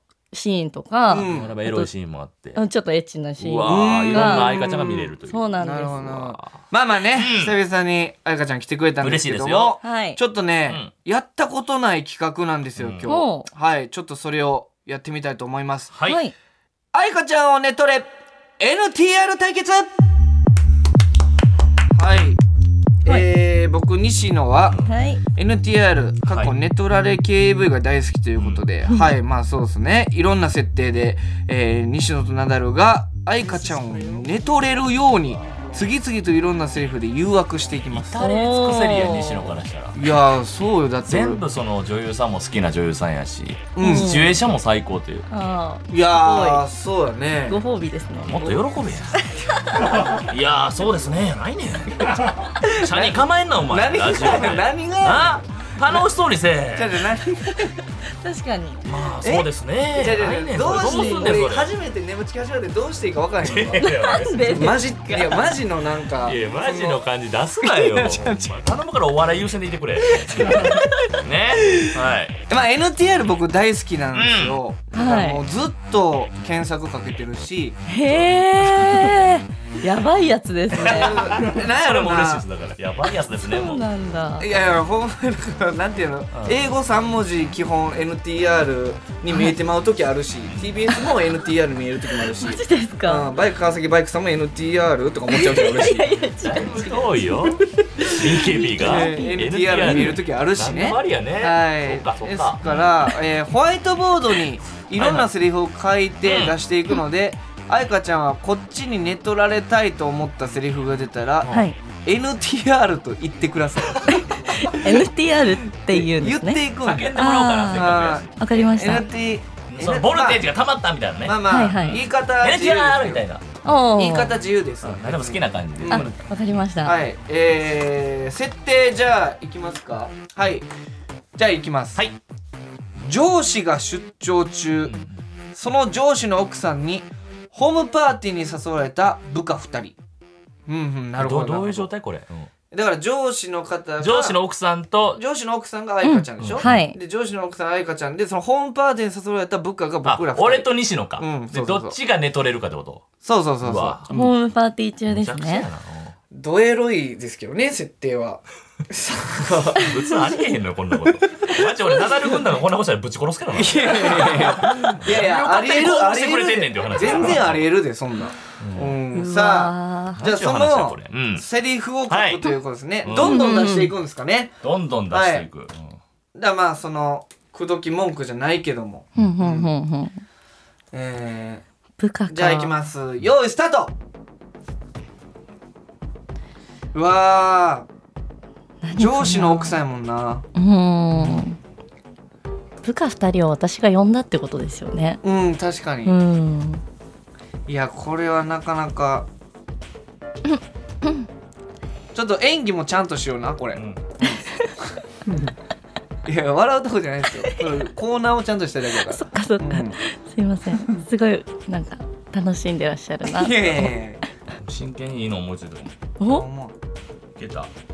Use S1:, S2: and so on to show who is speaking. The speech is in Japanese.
S1: シーンとか、
S2: う
S3: え
S2: ん
S3: ならばエロいシーンもあって。
S1: うんちょっとエッチなシーン
S3: うわ
S2: うん
S3: ー、いろんな愛花ちゃんが見れるという。
S1: そうなんで
S2: な
S1: す
S2: るほど
S1: よ
S2: なるほど
S3: わあ
S2: まあまあね、久々に愛花ちゃん来てくれたんですけども
S3: 嬉
S1: はい
S2: ちょっとね、やったことない企画なんですよ
S3: うん
S2: 今
S1: ほ
S2: 日、はいちょっとそれをやってみたいと思います
S3: はい。
S1: はい
S2: 愛花ちゃんをネトレ NTR 対決はい、えー、僕西野は、
S1: はい、
S2: NTR 過去
S3: はい
S2: ネトラレ KAV が大好きということで、はい、まあそうですねいろんな設定で、えー西野とナダルが愛花ちゃんを寝取れるように次々といろんなセリフで誘惑していきます
S3: 至れ尽くせりや、西野からしたら。
S2: いやーそうよだって
S3: 全部その女優さんも好きな女優さんやし、
S2: うん
S3: シチュエーションも最高という。
S1: あ
S2: いやーそうやね
S1: ーご褒美ですね
S3: もっと喜べや。いやー、そうですね。ないねん。社に構えんな、お前。
S2: 何が
S3: ラジオで
S2: 何が
S3: な楽しそうにせ
S2: じゃ
S3: え。
S2: じゃ何
S1: 確かに
S3: まあ、そうですね。
S2: じゃじ
S3: ないね
S2: ゃ
S3: ん
S2: どう
S3: そ
S2: して
S3: れどうすんねん、
S2: 俺
S3: それ。
S2: 初めて眠ちき始めてどうしていいか分からへん わ
S1: なんで
S2: マジいやマジのなんか
S3: いやマジの感じ出すなよ。 頼むからお笑い優先でいてくれ。ね、はい。
S2: まあ、NTR 僕大好きなんですよ、
S1: うん
S2: だからもうずっと検索かけてるし、
S1: へえやばいやつですね
S2: なんや
S3: それ
S2: ろ
S3: も嬉しい
S2: な
S3: ですだから。やばいやつですね。
S1: そ
S3: も
S1: う
S3: う
S1: なんだ
S2: いやいやほんまにだからなんていうの、英語3文字基本 NTR に見えてまう時あるし TBS も NTR に見える時もあるし、
S1: マジですか、
S2: うんバイク川崎バイクさんも NTR とか思っちゃう時あるし
S1: いやいや違う
S3: 遠いよ。BKB が
S2: えー NTR に見える時あるしね
S3: 何でもありやね。
S2: はい、
S3: そっかそっ
S2: です
S3: か。
S2: から、えーホワイトボードにいろんなセリフを書いて
S3: はいはい
S2: 出していくので、愛花ちゃんはこっちに寝取られたいと思ったセリフが出たら、
S1: はい
S2: NTR と言ってください
S1: NTR っていうんで
S2: 言っ
S1: すね
S2: ていくん
S3: 叫んで
S2: で
S3: もらおうかなせっかくやし
S1: わかりました
S2: NT
S3: そのボルテージが溜まったみたいなね。
S2: まあまあ、
S1: はいはい
S2: 言い方自由
S3: NTR み
S2: です
S3: た
S2: よ
S3: いな。
S1: おー
S2: 言い方自由です、
S3: でも好きな感じで。
S1: あわかりました、
S2: はいえー、設定じゃあいきますかはいじゃあいきます、
S3: はい
S2: 上司が出張中、その上司の奥さんにホームパーティーに誘われた部下2人うんうんなるほど
S3: どういう状
S2: 態
S3: 態これ。
S2: だから上司の方が
S3: 上司の奥さんと
S2: 上司の奥さんが愛花ちゃんでしょ、
S1: うんはい
S2: で上司の奥さんが愛花ちゃんでそのホームパーティーに誘われた部下が
S3: あ
S2: 僕ら二人
S3: 俺と西野か、
S2: うん
S3: で
S2: そうそうそう
S3: どっちが寝取れるかってこと
S2: そうそうそう
S3: うわ
S2: そう
S1: ホームパーティー中で
S3: めち
S1: す
S3: ゃくちゃや
S1: ね。
S3: な
S2: ドエロいですけどね設定は
S3: うん普通ありえへんのよこんなことマジ俺ナダル軍団がこんなことしたらぶち殺すからない
S2: やいやいやいやいやいやありえ
S3: よ
S2: る
S3: か
S2: あ
S3: った
S2: り
S3: よ
S2: える
S3: こうしてくれてんねんっていう話
S2: 全然ありえるでそんな、うんさあ
S1: あ
S2: じゃあそ
S3: 話や
S2: の
S3: これうん
S2: セリフを書
S3: は
S2: く
S3: い
S2: ということですね、
S3: うん
S2: どんどん出していくんですかね、
S3: どんどん出していく、
S2: だからまあその口説き文句じゃないけども、
S1: ふんふんふんふん。
S2: え
S1: 部下
S2: ー
S1: か。
S2: じゃあいきます用意スタートうわー上司の奥さんやもんな
S1: うーん。部下二人を私が呼んだってことですよね。
S2: うん確かに、
S1: うん。
S2: いやこれはなかな かちょっと演技もちゃんとしようなこれ、
S3: うんうん
S2: いや笑うとこじゃないですよこれコーナーをちゃんとしたいだけだか
S1: そっかそっか。
S2: ら、うん、い
S1: すいません。すごいなんか楽しんでらっしゃるな。
S2: やいやいや
S3: 真剣にいいの思いついてるい
S1: お、
S2: 思う
S3: けた
S2: あ